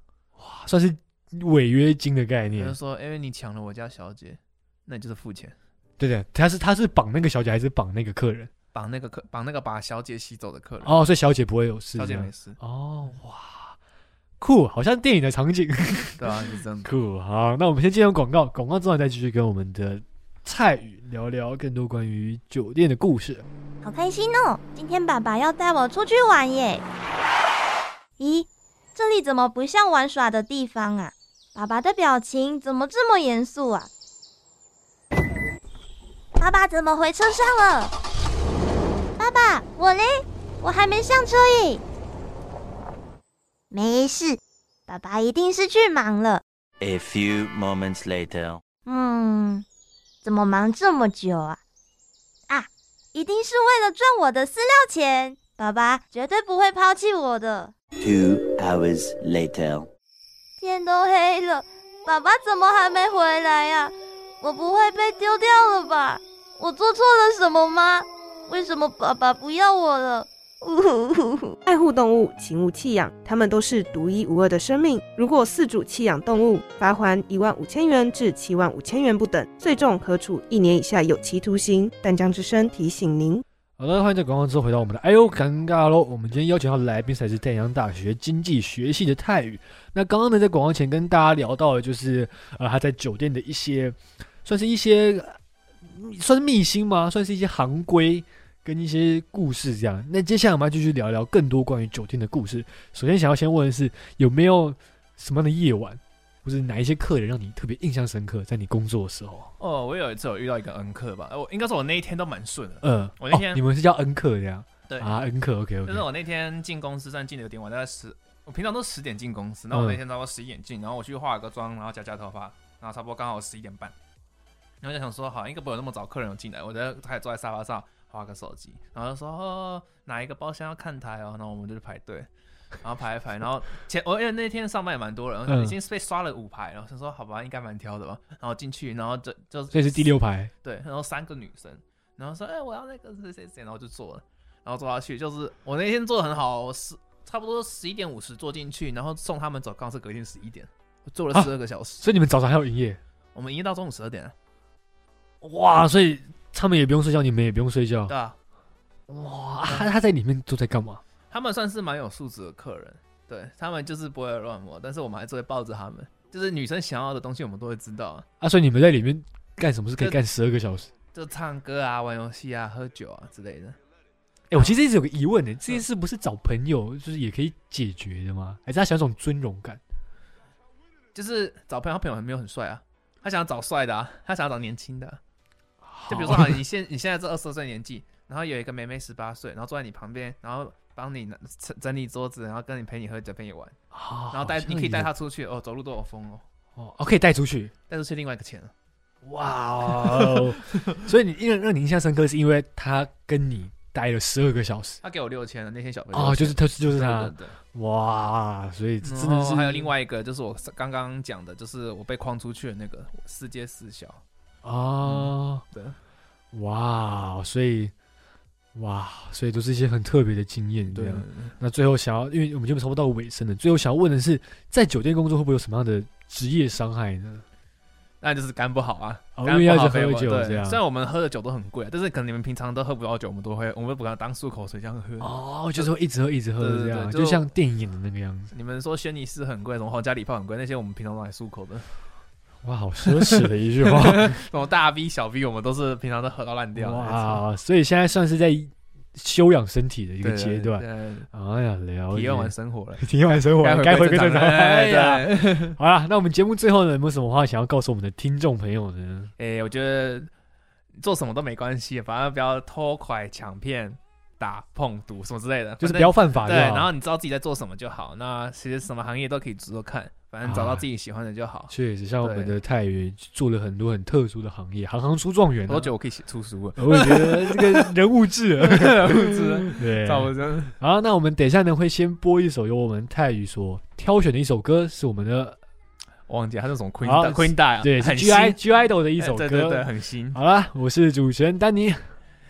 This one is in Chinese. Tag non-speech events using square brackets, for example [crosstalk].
算是违约金的概他念就。说，因为你抢了我家小姐，那你就是付钱，对对，他是他是绑那个小姐还是绑那个客人？绑那个客，绑那个把小姐洗走的客人，哦，所以小姐不会有事。小姐这样没事，哦，哇，酷，好像电影的场景。对啊，是真的。酷，好，那我们先进入广告，广告之后再继续跟我们的蔡宇聊聊更多关于酒店的故事。好开心哦！今天爸爸要带我出去玩耶。咦，这里怎么不像玩耍的地方啊？爸爸的表情怎么这么严肃啊？爸爸怎么回车上了？爸爸，我嘞，我还没上车耶。没事，爸爸一定是去忙了。 A few moments later. 嗯，怎么忙这么久啊？啊，一定是为了赚我的饲料钱，爸爸绝对不会抛弃我的。 Two hours later. 天都黑了，爸爸怎么还没回来呀、我不会被丢掉了吧？我做错了什么吗？为什么爸爸不要我了？呜呼呼呼！爱护动物，请勿弃养，它们都是独一无二的生命。如果饲主弃养动物，罚款一万五千元至七万五千元不等，最重可处一年以下有期徒刑。淡江之声提醒您。好的，欢迎在广告之后回到我们的哎呦尴尬喽。我们今天邀请到的来宾是来自淡江大学经济学系的泰宇。那刚刚呢，在广告前跟大家聊到的就是呃他在酒店的一些，算是一些呃算是秘辛吗？算是一些行规跟一些故事这样。那接下来我们要继续聊聊更多关于酒店的故事。首先想要先问的是，有没有什么样的夜晚，或是哪一些客人让你特别印象深刻，在你工作的时候？哦，我有一次有遇到一个恩客吧，呃我应该说我那一天都蛮顺的，呃，我那哦天、你们是叫恩客这样对，啊？恩客，OK 就是 OK，我那天进公司算进的有点晚，大概十，我平常都十点进公司，那我那嗯天差不多十一点进，然后我去化个妆，然后夹夹头发，然后差不多刚好十一点半，然后就想说好，应该不会有那么早客人有进来，我在还坐在沙发上划个手机，然后就说、哦、哪一个包厢要看台哦，然后我们就去排队。 [laughs] 然后排一排，然后前我因为那天上班也蛮多人，嗯已经被刷了五排，然后想说好吧，应该蛮挑的吧。然后进去，然后就就所以是第六排。对，然后三个女生，然后说，哎、我要那个谁谁谁，然后就做了，然后做下去，就是我那天做的很好，我是差不多十一点五十做进去，然后送他们走，刚好是隔天十一点，我做了十二个小时，所以你们早上还要营业？我们营业到中午十二点啊，哇，所以他们也不用睡觉，你们也不用睡觉。对啊，哇，他他在里面都在干嘛？他们算是蛮有素质的客人，对他们就是不会乱摸，但是我们还是会抱着他们，就是女生想要的东西我们都会知道啊，啊，所以你们在里面干什么事可以干十二个小时？就唱歌啊、玩游戏啊、喝酒啊之类的。哎、我其实一直有个疑问呢、这件事不是找朋友就是也可以解决的吗？还是他想要一种尊荣感？就是找朋友，他朋友没有很帅啊，他想要找帅的啊，他想要找年轻的啊、就哦比如说啊，你现你现在这二十岁年纪，然后有一个妹妹十八岁，然后坐在你旁边，然后帮你拿整整理桌子，然后跟你陪你喝酒陪你玩，好，然后带哦好像你可以带有她出去哦，走路都有风哦，哦，哦可以带出去。带出去另外一个钱了。哇哦！ [laughs] 所以你因为让你印象深刻，是因为他跟你待了十二个小时。他给我六千了，那天小朋友哦，就是他，就就是他，对哇！所以这真然的后是哦还有另外一个，就是我刚刚讲的，就是我被框出去的那个世界四小。哦，对，哇！所以哇，所以都是一些很特别的经验。这样，那最后想要，因为我们节目差不多到尾声了，最后想要问的是，在酒店工作会不会有什么样的职业伤害呢？那就是肝不好啊，肝哦不好因为要去喝被酒我对这样虽然我们喝的酒都很贵，啊但是可能你们平常都喝不到酒，我们都会，我们不敢当漱口水这样喝。哦，就是会一直喝，一直喝对对这对样，就就像电影的那个样 [laughs] 子。你们说轩尼诗很贵，什么皇家礼炮很贵，那些我们平常都来漱口的， [laughs] 哇，好奢侈的一句 [laughs] 话。什么大 V 小 V，我们都是平常都喝到烂掉。哇，所以现在算是在休养身体的一一个阶段。体哎呀，了解，验完生 [laughs] 活了，体验完生活，该回归正常。哎哎呀，呀，好了，那我们节目最后呢，有没有什么话想要告诉我们的听众朋友呢？哎，我觉得做什么都没关系，反正不要偷拐抢骗、打碰赌什么之类的，就是不反正要犯法就啊对，好，然后你知道自己在做什么就好。那其实什么行业都可以做做看，反啊正找到自己喜欢的就好。确实，像我们对的太原做了很多很特殊的行业，行行出状元、啊我都觉得我可以写出 [laughs] 书了， [laughs] 得，我也觉得这个人物志啊，不知对。道我真好，那我们等一下呢，会先播一首由我们泰语所挑选的一首歌，是我们的忘记他是什么 Queen 好 Di- Queen 大，对是啊很 G 新 I G I d 的一首歌。哎对对对，很新。好啦，我是主持人 [laughs] 丹尼，